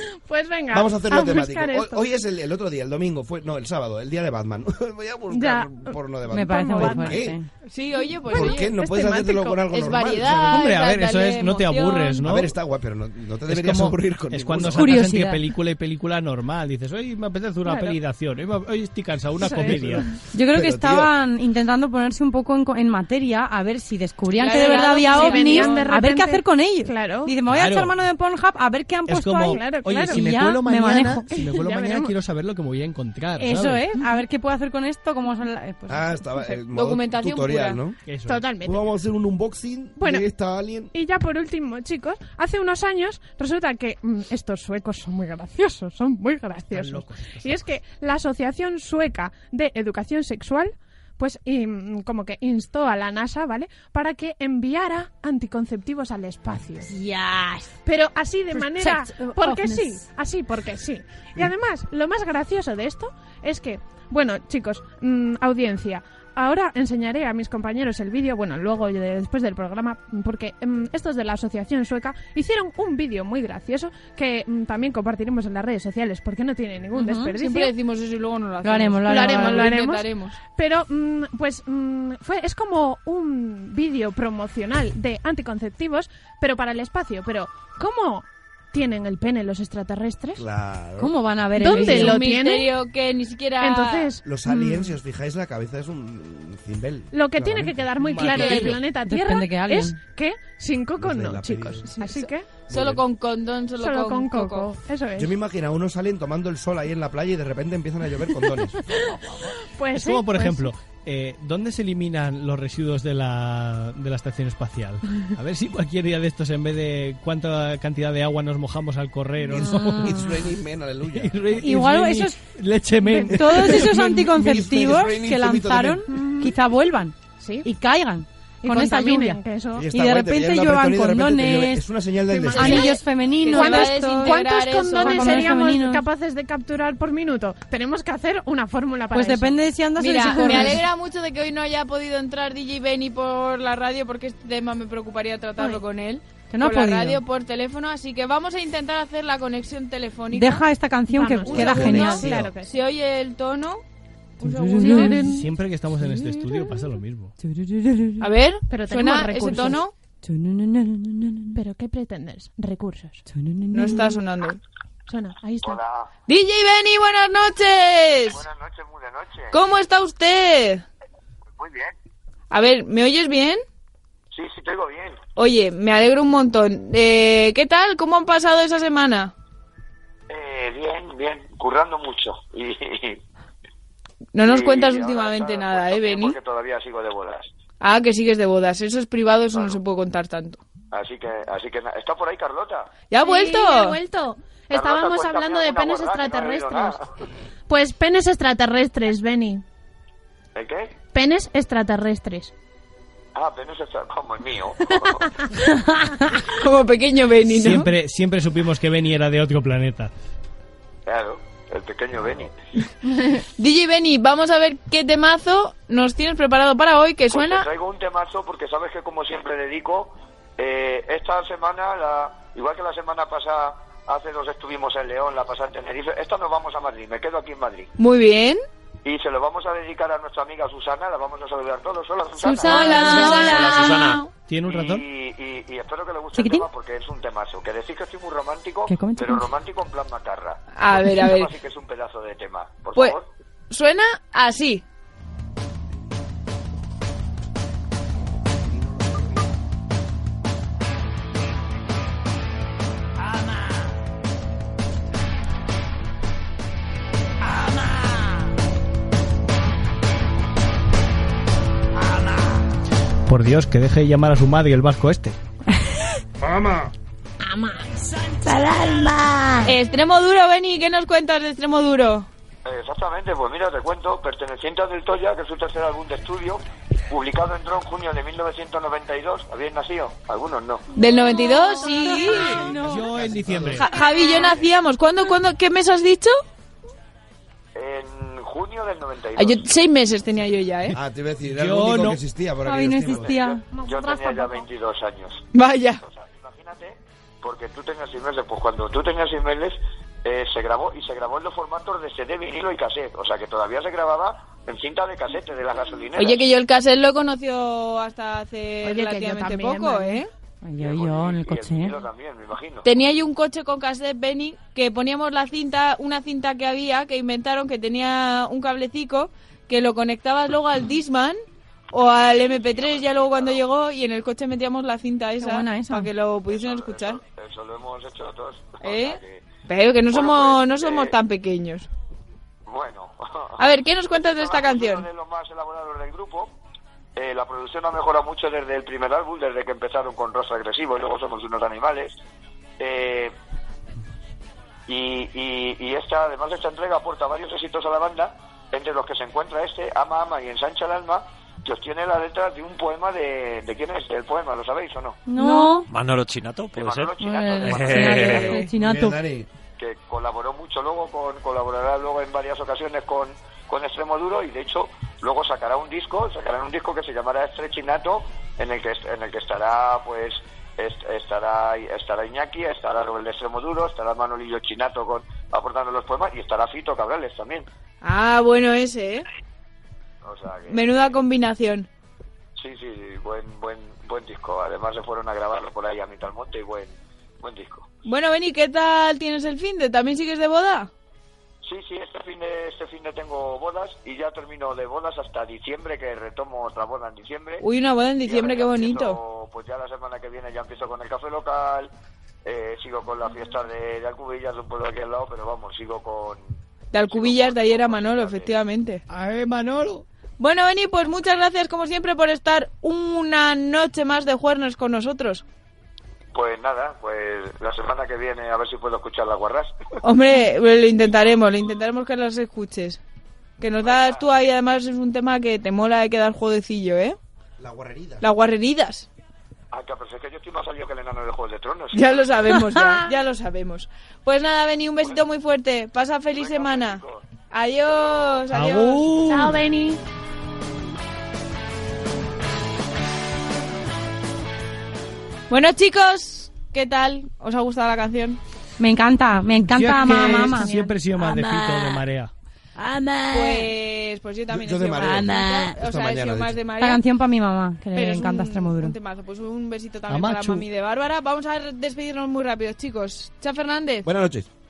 Pues venga, Vamos a hacerlo buscar temático. Hoy, esto. hoy es el, el otro día, el domingo, fue no, el sábado, el día de Batman. Voy a Ya. buscar porno de Batman. Me parece muy ¿Por fuerte. qué? Sí, oye, pues ¿Por oye, qué no es puedes hacértelo temático. con algo Es normal? variedad, ¿sabes? Hombre, a es ver, eso darle es, no te emoción. aburres, ¿no? A ver, está guay, pero no, no te Es deberías como- aburrir con Es ningún cuando sabor. sacas entre película y película normal. Dices, hoy me apetece una Claro. peli de acción, hoy, me- hoy estoy cansado, una Sí. comedia. Yo creo que estaban intentando ponerse un poco en, co- en materia a ver si descubrían Claro, que de verdad claro, había si ovnis, venían de a ver qué repente. hacer con ellos. Claro. Dicen, me voy a Claro. echar mano de Pornhub a ver qué han Es puesto como, ahí. oye, si Y me ya cuelo mañana, manejo. si me cuelo Ya mañana veremos. quiero saber lo que me voy a encontrar. Eso ¿sabes? es, a ver qué puedo hacer con esto, cómo son la- eh, pues Ah, eso. estaba el modo Documentación tutorial, pura. ¿no? Eso. Totalmente. Vamos a hacer un unboxing Bueno. de esta alien. Y ya por último, chicos, hace unos años resulta que mm, estos suecos son muy graciosos, son muy graciosos. locos y es que la Asociación Sueca de Educación Sexual pues y, mm, como que instó a la NASA, ¿vale? Para que enviara anticonceptivos al espacio. Pero así de manera... Protect Porque offness. sí, así porque sí. Y además, lo más gracioso de esto es que, bueno, chicos, mm, audiencia, ahora enseñaré a mis compañeros el vídeo, bueno, luego de- después del programa, porque mm, estos de la Asociación Sueca hicieron un vídeo muy gracioso que mm, también compartiremos en las redes sociales porque no tiene ningún Ujú, desperdicio. Siempre decimos eso y luego no lo hacemos. haremos, lo haremos, lo haremos. intentaremos. Pero, mm, pues, mm, fue, es como un vídeo promocional de anticonceptivos, pero para el espacio. Pero, ¿cómo tienen el pene los extraterrestres? Claro. ¿Cómo van a ver el ¿Dónde Es lo un tienen? misterio que ni siquiera... Entonces, mm, Los aliens, si os fijáis, la cabeza es un cimbel. Lo que tiene que quedar muy claro del planeta Depende Tierra que alguien. es que sin coco Desde no, la chicos. película. Así que... Solo con condón, solo, Solo con, con coco. Eso es. Yo me imagino a unos salen tomando el sol ahí en la playa y de repente empiezan a llover condones. Pues es como, sí, por pues ejemplo, eh, ¿dónde se eliminan los residuos de la, de la estación espacial? A ver si cualquier día de estos, en vez de cuánta cantidad de agua nos mojamos al correr o no. It's raining men, aleluya. Igual esos- Leche men. Todos esos Men- anticonceptivos men- que lanzaron quizá vuelvan y caigan Y con esta contaminen, lluvia. que eso- Y, de repente llevan condones, Es una señal del destino. anillos femeninos, ¿Cuántos, de estos- cuántos condones Condones seríamos femeninos. capaces de capturar por minuto? Tenemos que hacer una fórmula para Pues eso. depende de si andas o Mira, si corres. me alegra mucho de que hoy no haya podido entrar DJ Benny por la radio porque este tema me preocuparía tratarlo Ay, con él. que no ha por la podido. radio, por teléfono, así que vamos a intentar hacer la conexión telefónica. Deja esta canción que Un queda segundo, genial. Pues Claro Se oye el tono. Un segundo. Siempre que estamos en este estudio pasa lo mismo. A ver, Pero suena tenemos ese recursos. tono. ¿Pero qué pretendes? Recursos. No Ah. está sonando. Suena, ahí está. DJ Benny, buenas noches. Buenas noches, muy de noche. ¿Cómo está usted? Muy bien. A ver, ¿me oyes bien? Sí, sí, te oigo bien. Oye, me alegro un montón. Eh, ¿Qué tal? ¿Cómo han pasado esa semana? Eh, bien, bien. Currando mucho. Y, No nos y cuentas ahora últimamente está nada, puesto ¿eh, bien Benny? Porque todavía sigo de bodas. Ah, que sigues de bodas. Eso es privado, eso no se puede contar tanto. Así que, así que, na- ¿está por ahí Carlota? ¿Ya ha vuelto? ha vuelto. Carlota, Estábamos cuéntame hablando de alguna penes guarrada, que no he oído extraterrestres. Pues penes extraterrestres, Benny. nada. ¿El qué? Penes extraterrestres. Ah, pero eso está como el mío. Como pequeño Benny, ¿no? Siempre, siempre supimos que Benny era de otro planeta. claro, el pequeño Benny. DJ Benny, vamos a ver qué temazo nos tienes preparado para hoy, que Pues te suena... traigo un temazo porque sabes que como siempre dedico, eh, esta semana, la, igual que la semana pasada, hace dos estuvimos en León, la pasada en Tenerife, esta nos vamos a Madrid, me quedo aquí en Madrid. Muy bien. Y se lo vamos a dedicar a nuestra amiga Susana, la vamos a saludar todos. Hola Susana. ¿Tiene un ratón? Y, y- y espero que le guste el tema porque es un temazo. Que decís que estoy muy romántico, ¿Qué comen, pero chicos? romántico en plan macarra. A Porque ver, este a ver. tema sí que es un pedazo de tema. Por Pues favor. suena así. Por Dios, que deje de llamar a su madre el vasco este. ¡Mama! Extremo duro, Benny, ¿qué nos cuentas de Extremo duro? Exactamente, pues mira, te cuento, perteneciente a Del Toya, que es su tercer álbum de estudio, publicado en Tron junio de 1992. ¿Habéis nacido? Algunos no. ¿Del 92? oh, Sí. Yo en diciembre. Ja- Javi y yo nacíamos. ¿Cuándo, cuándo, qué mes has dicho? En junio del 92. Ah, yo- seis meses tenía yo ya, ¿eh? Ah, te iba a decir, era Yo lo único no. que existía por Ay, aquellos no tiempos. existía. Yo tenía ya 22 años. Vaya. Porque tú tenías seis meses, pues cuando tú tenías seis meses, eh, se grabó y se grabó en los formatos de CD, vinilo y cassette. O sea que todavía se grababa en cinta de cassette de la gasolinera. Oye, que yo el cassette lo he conocido hasta hace Oye, que yo relativamente también, poco, ¿eh? ¿eh? Yo, yo, en el coche. Yo también, me imagino. Tenía yo un coche con cassette Benny que poníamos la cinta, una cinta que había, que inventaron, que tenía un cablecico, que lo conectabas luego al Disman o al MP3, ya luego cuando llegó, y en el coche metíamos la cinta esa, para que lo pudiesen escuchar. Eso lo hemos hecho todos. ¿Eh? Pero que no somos, no somos tan pequeños. pues, eh, Bueno. A ver, ¿qué nos cuentas de esta canción? de los más elaborados del grupo. Eh, la producción ha mejorado mucho desde el primer álbum, desde que empezaron con Rosa Agresivo y luego Somos unos animales. Eh, y, y- y esta, además de esta entrega, aporta varios éxitos a la banda, entre los que se encuentra este, Ama, Ama y Ensancha el Alma, que obtiene la letra de un poema de... ¿De quién es el poema? ¿Lo sabéis o no? No. Manolo Chinato, puede ser. Chinato, Chinato. que colaboró mucho luego con colaborará luego en varias ocasiones con, con Extremo Duro y de hecho Luego sacará un disco, sacarán un disco que se llamará Estrechinato, en el que est- en el que estará pues est- estará estará Iñaki, estará Rubén de Extremoduro, estará Manolillo Chinato con aportando los poemas y estará Fito Cabrales también. Ah, bueno ese, ¿eh? O sea que- Menuda combinación. Sí, sí, sí, buen buen buen disco. Además se fueron a grabarlo por ahí a mitad del monte y buen buen disco. Bueno, Beni, ¿qué tal tienes el fin de? ¿También sigues de boda? Sí, sí, este fin de este fin de tengo bodas y ya termino de bodas hasta diciembre que retomo otra boda en diciembre. Uy, una boda en Y diciembre, ahora qué ya bonito. empiezo, pues ya la semana que viene ya empiezo con el café local, eh, sigo con la fiesta de, de Alcubillas, un pueblo aquí al lado, pero vamos, sigo con... De Alcubillas de ayer a Manolo, efectivamente. ¡Ae, Manolo! Bueno, Beni, pues muchas gracias como siempre por estar una noche más de juernos con nosotros. Pues nada, pues la semana que viene a ver si puedo escuchar las guarras. Hombre, pues lo intentaremos, lo intentaremos que las escuches. Que nos das tú ahí, además es un tema que te mola de quedar jueguecillo, ¿eh? La guarrerida. Las guarreridas. Ah, que, pero es que yo estoy más salido que el enano de Juego de Tronos. ¿sí? Ya lo sabemos, ya, ya lo sabemos. Pues nada, Beni, un besito muy fuerte. Pasa feliz semana. Adiós, adiós. Agur. Chao, Beni. Bueno, chicos, ¿qué tal? ¿Os ha gustado la canción? Me encanta, me encanta Yo es mamá, que mamá. Siempre he sido más de Mamá. Fito de marea. Pues, pues yo también Yo- he yo de sido María. más de Ana. María. O Esta sea, he mañana, sido de más hecho. de María. Esta canción para mi mamá, que Pero le es encanta un- Extremoduro. un temazo. Pues un besito también para Amachu. mami de Bárbara. Vamos a despedirnos muy rápido, chicos. Cha Fernández. Buenas noches.